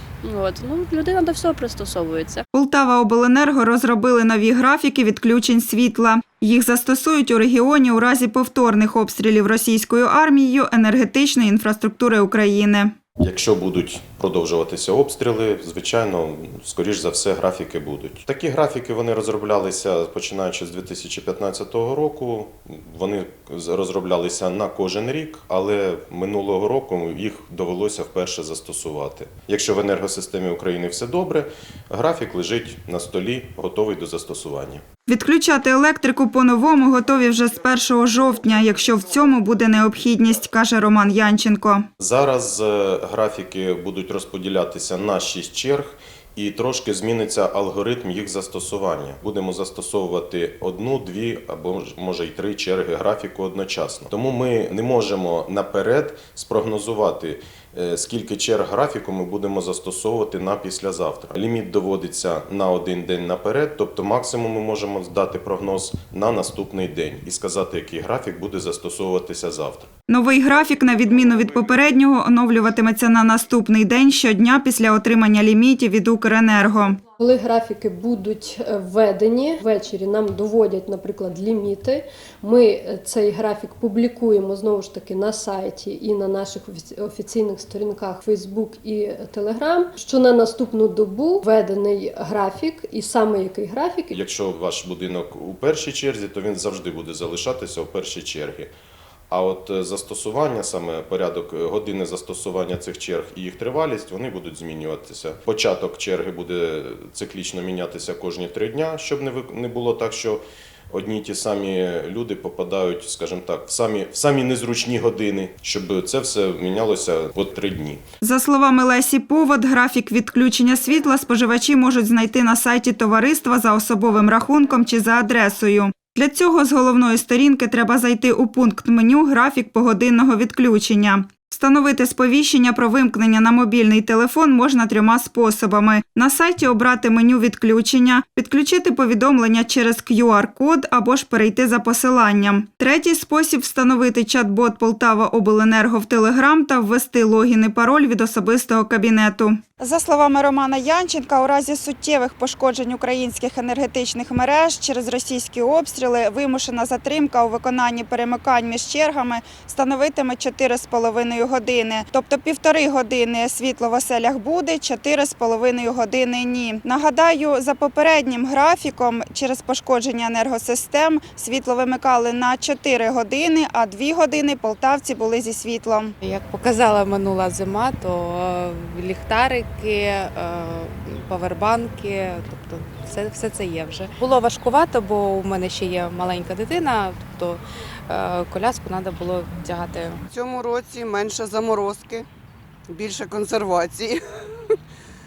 От. Ну, людина до всього пристосовується. Полтава Обленерго розробили нові графіки відключень світла. Їх застосують у регіоні у разі повторних обстрілів російською армією енергетичної інфраструктури України. Якщо будуть продовжуватися обстріли, звичайно, скоріш за все, графіки будуть. Такі графіки вони розроблялися починаючи з 2015 року. Вони розроблялися на кожен рік, але минулого року їх довелося вперше застосувати. Якщо в енергосистемі України все добре, графік лежить на столі, готовий до застосування. Відключати електрику по-новому готові вже з 1 жовтня, якщо в цьому буде необхідність, каже Роман Янченко. Зараз е, графіки будуть розподілятися на 6 черг. І трошки зміниться алгоритм їх застосування. Будемо застосовувати одну, дві або може й три черги графіку одночасно. Тому ми не можемо наперед спрогнозувати, е, скільки черг графіку ми будемо застосовувати на післязавтра. Ліміт доводиться на один день наперед, тобто максимум ми можемо здати прогноз на наступний день і сказати, який графік буде застосовуватися завтра. Новий графік, на відміну від попереднього, оновлюватиметься на наступний день щодня після отримання лімітів від Укренерго. Коли графіки будуть е, введені ввечері, нам доводять, наприклад, ліміти. Ми е, цей графік публікуємо знову ж таки на сайті і на наших офіційних сторінках Facebook і Telegram, що на наступну добу введений графік, і саме який графік Якщо ваш будинок у першій черзі, то він завжди буде залишатися у першій черзі. А от е, застосування, саме порядок е, години застосування цих черг і їх тривалість, вони будуть змінюватися. Початок черги буде циклічно мінятися кожні три дня, щоб не було так, що одні ті самі люди попадають, скажімо так, в самі, в самі незручні години, щоб це все мінялося от три дні. За словами Лесі Повод, графік відключення світла споживачі можуть знайти на сайті товариства за особовим рахунком чи за адресою. Для цього з головної сторінки треба зайти у пункт меню «Графік погодинного відключення». Встановити сповіщення про вимкнення на мобільний телефон можна трьома способами. На сайті обрати меню відключення, підключити повідомлення через QR-код або ж перейти за посиланням. Третій спосіб встановити чат-бот Полтава Обленерго в Телеграм та ввести логін і пароль від особистого кабінету. За словами Романа Янченка, у разі суттєвих пошкоджень українських енергетичних мереж через російські обстріли вимушена затримка у виконанні перемикань між чергами становитиме 4,5 години. Тобто півтори години світло в оселях буде, 4,5 години ні. Нагадаю, за попереднім графіком через пошкодження енергосистем світло вимикали на 4 години, а 2 години полтавці були зі світлом. Як показала минула зима, то е, ліхтарики, е, павербанки, тобто все, все це є вже. Було важкувато, бо у мене ще є маленька дитина, тобто е, коляску треба було вдягати В цьому році менше заморозки, більше консервації.